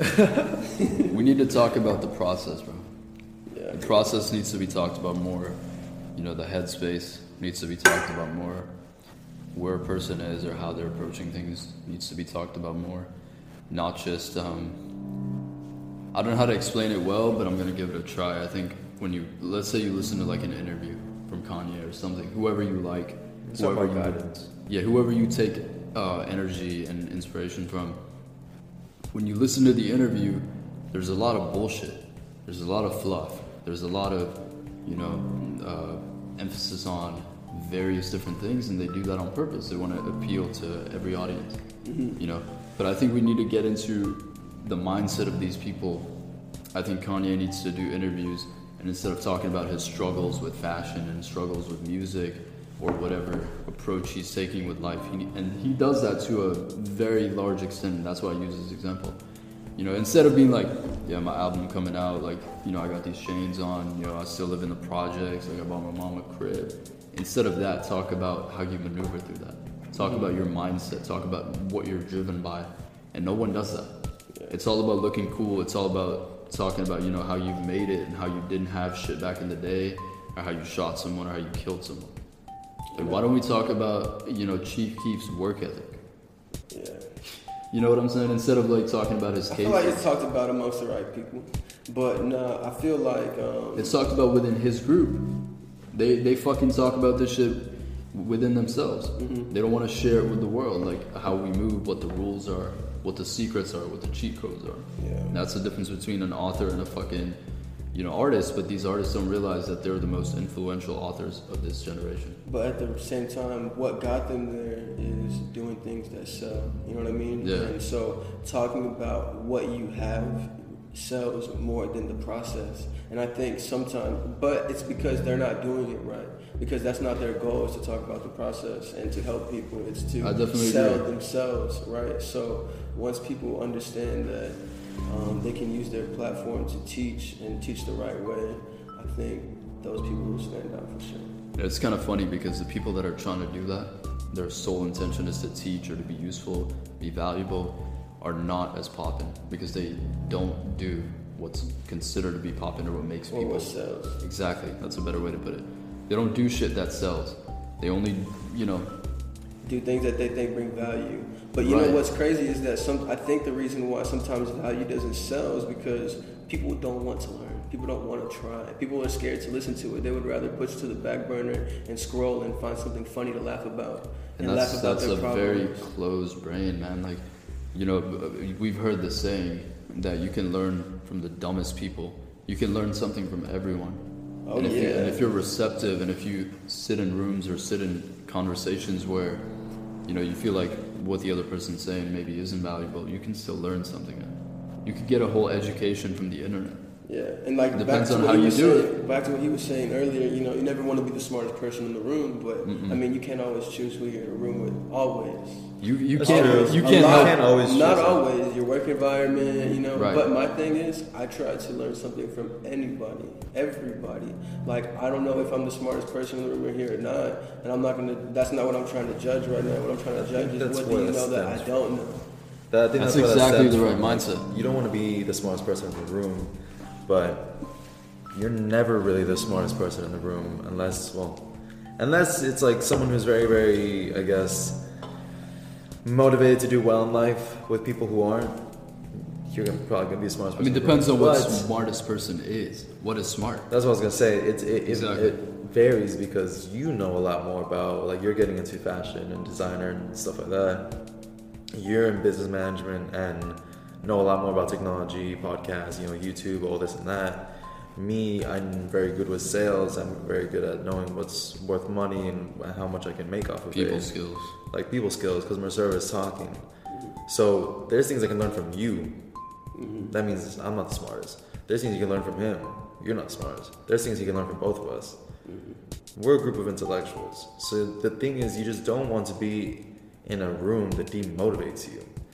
we need to talk about the process, bro. Yeah. The process needs to be talked about more. You know, the headspace needs to be talked about more. Where a person is or how they're approaching things needs to be talked about more. Not just, um, I don't know how to explain it well, but I'm gonna give it a try. I think when you, let's say you listen to like an interview from Kanye or something, whoever you like, whoever you, guidance. yeah, whoever you take uh, energy and inspiration from, when you listen to the interview, there's a lot of bullshit. There's a lot of fluff. There's a lot of, you know, uh, emphasis on various different things, and they do that on purpose. They want to appeal to every audience, you know. But I think we need to get into the mindset of these people. I think Kanye needs to do interviews, and instead of talking about his struggles with fashion and struggles with music or whatever approach he's taking with life, he, and he does that to a very large extent. And that's why I use this example. You know, instead of being like, yeah, my album coming out, like, you know, I got these chains on, you know, I still live in the projects, like I bought my mom a crib. Instead of that, talk about how you maneuver through that. Talk about your mindset. Talk about what you're driven by. And no one does that. It's all about looking cool. It's all about talking about, you know, how you've made it and how you didn't have shit back in the day, or how you shot someone or how you killed someone. Like, why don't we talk about, you know, Chief Keef's work ethic? Yeah. You know what I'm saying? Instead of like talking about his I case. feel like it's talked about amongst the right people, but no, I feel like um, It's talked about within his group. They they fucking talk about this shit within themselves. Mm-hmm. They don't want to share it with the world, like how we move, what the rules are, what the secrets are, what the cheat codes are. Yeah. And that's the difference between an author and a fucking, you know, artists, But these artists don't realize that they're the most influential authors of this generation. But at the same time, what got them there is doing things that sell. You know what I mean? Yeah. And so talking about what you have sells more than the process. And I think sometimes, but it's because they're not doing it right. Because that's not their goal is to talk about the process and to help people. It's to sell agree. themselves, right? So once people understand that um, they can use their platform to teach and teach the right way, I think those people will stand out for sure. It's kind of funny because the people that are trying to do that, their sole intention is to teach or to be useful, be valuable, are not as popping because they don't do what's considered to be popping or what makes Or people. what sells. Exactly, that's a better way to put it. They don't do shit that sells. They only, you know, do things that they think bring value. But you Right. know what's crazy is that some I think the reason why sometimes value doesn't sell is because people don't want to learn. People don't want to try. People are scared to listen to it. They would rather push to the back burner and scroll and find something funny to laugh about and and, that's laugh about that's their a very closed brain, man. Like, you know, we've heard the saying that you can learn from the dumbest people. You can learn something from everyone. Oh, and if you, and if you're receptive, and if you sit in rooms or sit in conversations where, you know, you feel like what the other person's saying maybe isn't valuable, you can still learn something. You could get a whole education from the internet. Yeah, and like Depends back to on what how he you was do saying, Back to what he was saying earlier, you know, you never want to be the smartest person in the room, but I mean, you can't always choose who you're in a room with. Always. You you That's can't true. you can't lot- help. can't always Not choose it. always. Your work environment, you know. Right. But my thing is, I try to learn something from anybody, everybody. Like I don't know if I'm the smartest person in the room or here or not, and I'm not gonna. That's not what I'm trying to judge right now. What I'm trying to judge is That's what do you know that I don't know. That, I think That's that's, where that exactly the right mindset. You don't want to be the smartest person in the room, but you're never really the smartest person in the room unless, well, unless it's like someone who's very, very, I guess, motivated to do well in life with people who aren't. You're gonna, probably gonna be the smartest I mean, the depends on what But- smartest person is. What is smart? That's what I was gonna say. It's it, it, Exactly. it varies because you know a lot more about like you're getting into fashion and designer and stuff like that. You're in business management and know a lot more about technology, podcasts, you know, YouTube, all this and that. Me, I'm very good with sales. I'm very good at knowing what's worth money and how much I can make off of People it. People skills. Like people skills, customer service, is talking. So there's things I can learn from you. Mm-hmm. That means I'm not the smartest. There's things you can learn from him. You're not the smartest. There's things you can learn from both of us. Mm-hmm. We're a group of intellectuals. So the thing is, you just don't want to be in a room that demotivates you.